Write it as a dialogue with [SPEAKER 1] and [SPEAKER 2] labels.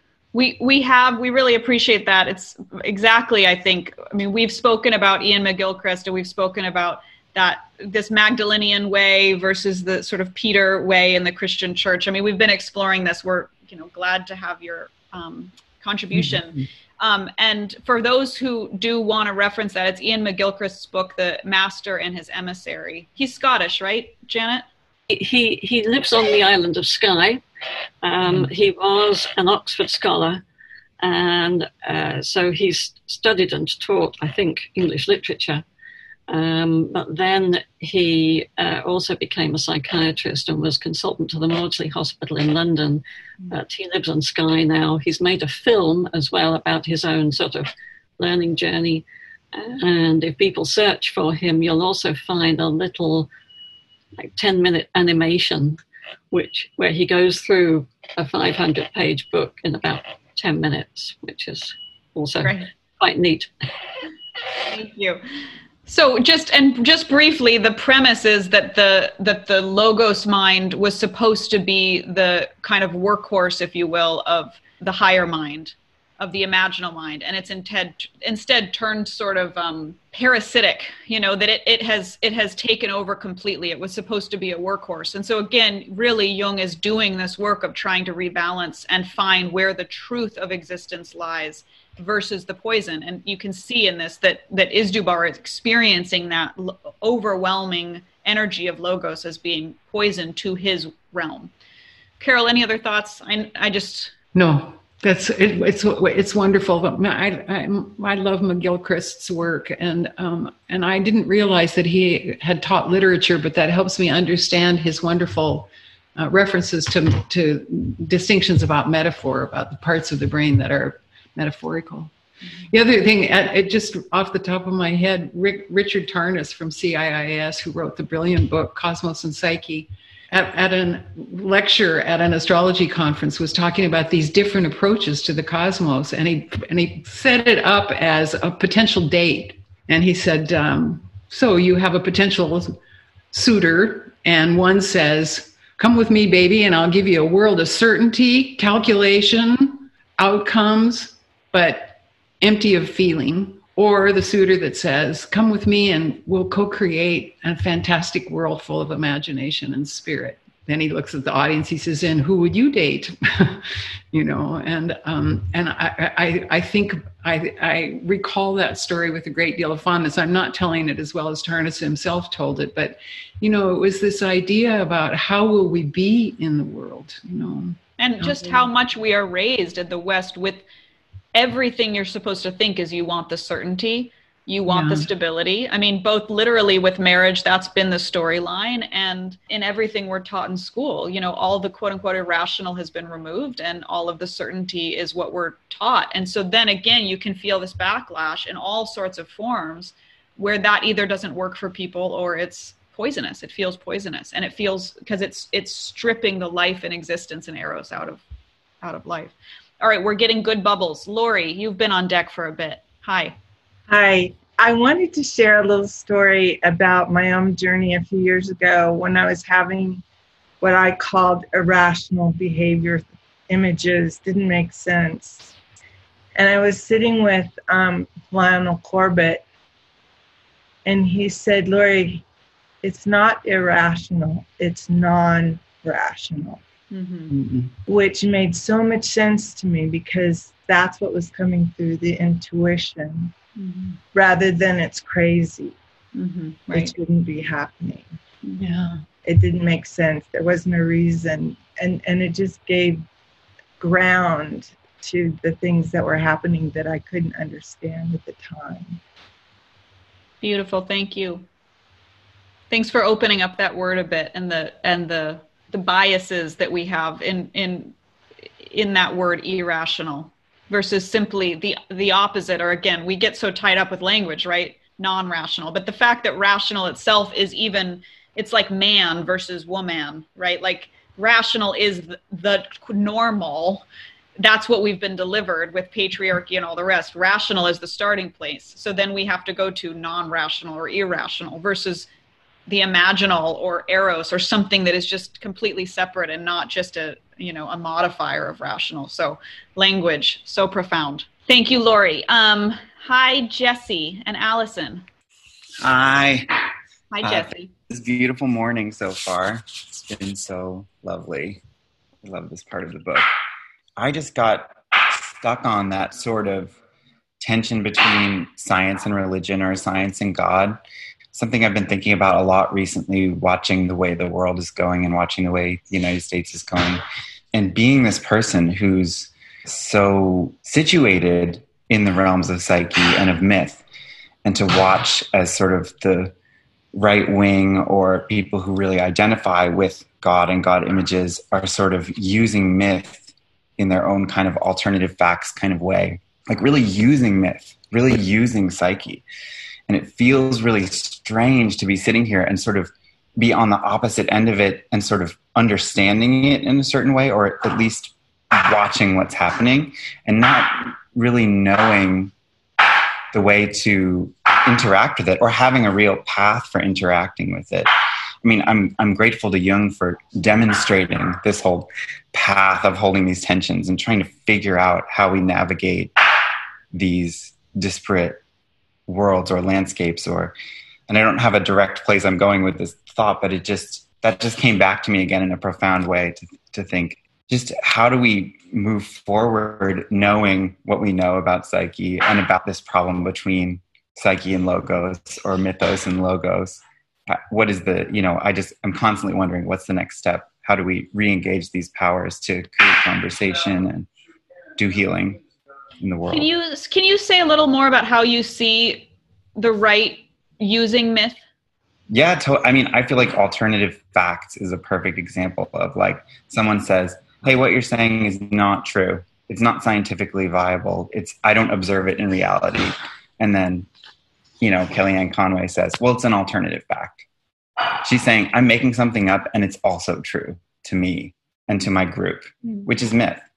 [SPEAKER 1] We we have we really appreciate that. It's exactly I think. I mean, we've spoken about Ian McGilchrist, and we've spoken about that this Magdalenian way versus the sort of Peter way in the Christian Church. I mean, we've been exploring this. We're you know glad to have your um, contribution. Um, and for those who do want to reference that, it's Ian McGilchrist's book, The Master and His Emissary. He's Scottish, right, Janet?
[SPEAKER 2] He he lives on the island of Skye. Um, he was an Oxford scholar, and uh, so he's studied and taught, I think, English literature. Um, but then he uh, also became a psychiatrist and was consultant to the Maudsley Hospital in London. But he lives on Skye now. He's made a film as well about his own sort of learning journey. And if people search for him, you'll also find a little like 10 minute animation which where he goes through a 500 page book in about 10 minutes which is also
[SPEAKER 1] Great.
[SPEAKER 2] quite neat
[SPEAKER 1] Thank you. So just and just briefly, the premise is that the that the logos mind was supposed to be the kind of workhorse, if you will, of the higher mind, of the imaginal mind, and it's instead instead turned sort of um, parasitic. You know that it, it has it has taken over completely. It was supposed to be a workhorse, and so again, really, Jung is doing this work of trying to rebalance and find where the truth of existence lies versus the poison. And you can see in this that that Izdubar is experiencing that l- overwhelming energy of logos as being poison to his realm. Carol any other thoughts? I, I just
[SPEAKER 3] No, That's it, it's it's wonderful. I, I, I love McGilchrist's work, and um, and I didn't realize that he had taught literature, but that helps me understand his wonderful uh, references to to distinctions about metaphor, about the parts of the brain that are metaphorical. The other thing, it just off the top of my head, Rick, Richard Tarnas from CIIS, who wrote the brilliant book Cosmos and Psyche, at, at a lecture at an astrology conference was talking about these different approaches to the cosmos and he and he set it up as a potential date and he said um, so you have a potential suitor and one says come with me baby and i'll give you a world of certainty calculation outcomes but empty of feeling or the suitor that says, Come with me and we'll co create a fantastic world full of imagination and spirit. Then he looks at the audience, he says, And who would you date? you know, and um, and I, I, I think I, I recall that story with a great deal of fondness. I'm not telling it as well as Tarnas himself told it, but you know, it was this idea about how will we be in the world, you know.
[SPEAKER 1] And just how much we are raised in the West with everything you're supposed to think is you want the certainty you want yeah. the stability. I mean both literally with marriage that's been the storyline and in everything we're taught in school you know all the quote unquote irrational has been removed and all of the certainty is what we're taught. And so then again you can feel this backlash in all sorts of forms where that either doesn't work for people or it's poisonous. It feels poisonous and it feels because it's it's stripping the life and existence and eros out of out of life all right, we're getting good bubbles. Lori, you've been on deck for a bit. Hi.
[SPEAKER 4] Hi. I wanted to share a little story about my own journey a few years ago when I was having what I called irrational behavior images, didn't make sense. And I was sitting with um, Lionel Corbett, and he said, Lori, it's not irrational, it's non rational mm-hmm. which made so much sense to me because that's what was coming through the intuition mm-hmm. rather than it's crazy. Mm-hmm. Right. It shouldn't be happening.
[SPEAKER 3] Yeah.
[SPEAKER 4] It didn't make sense. There wasn't a reason. And, and it just gave ground to the things that were happening that I couldn't understand at the time.
[SPEAKER 1] Beautiful. Thank you. Thanks for opening up that word a bit and the and the the biases that we have in in in that word irrational versus simply the the opposite or again we get so tied up with language right? Non-rational. But the fact that rational itself is even it's like man versus woman right? Like rational is the, the normal. That's what we've been delivered with patriarchy and all the rest. Rational is the starting place. So then we have to go to non-rational or irrational versus the imaginal or eros or something that is just completely separate and not just a you know a modifier of rational. So language so profound. Thank you lori. Um, hi jesse and allison.
[SPEAKER 5] Hi.
[SPEAKER 1] Hi uh, jesse.
[SPEAKER 5] this beautiful morning so far. It's been so lovely. I love this part of the book. I just got stuck on that sort of tension between science and religion or science and god something I've been thinking about a lot recently, watching the way the world is going and watching the way the United States is going, and being this person who's so situated in the realms of psyche and of myth, and to watch as sort of the right wing or people who really identify with God and God images are sort of using myth in their own kind of alternative facts kind of way, like really using myth, really using psyche. And it feels really strange to be sitting here and sort of be on the opposite end of it and sort of understanding it in a certain way, or at least watching what's happening and not really knowing the way to interact with it or having a real path for interacting with it. I mean, I'm I'm grateful to Jung for demonstrating this whole path of holding these tensions and trying to figure out how we navigate these disparate worlds or landscapes or and I don't have a direct place I'm going with this thought, but it just that just came back to me again in a profound way to to think just how do we move forward knowing what we know about psyche and about this problem between psyche and logos or mythos and logos? What is the you know i just i'm constantly wondering what's the next step? How do we re-engage these powers to create conversation and do healing in the world.
[SPEAKER 1] Can you can you say a little more about how you see the right using myth?
[SPEAKER 5] Yeah, to, I mean, I feel like alternative facts is a perfect example of like someone says, "Hey, what you're saying is not true. It's not scientifically viable. It's I don't observe it in reality." And then, you know, Kellyanne Conway says, "Well, it's an alternative fact." She's saying, "I'm making something up, and it's also true to me and to my group," hmm. which is myth.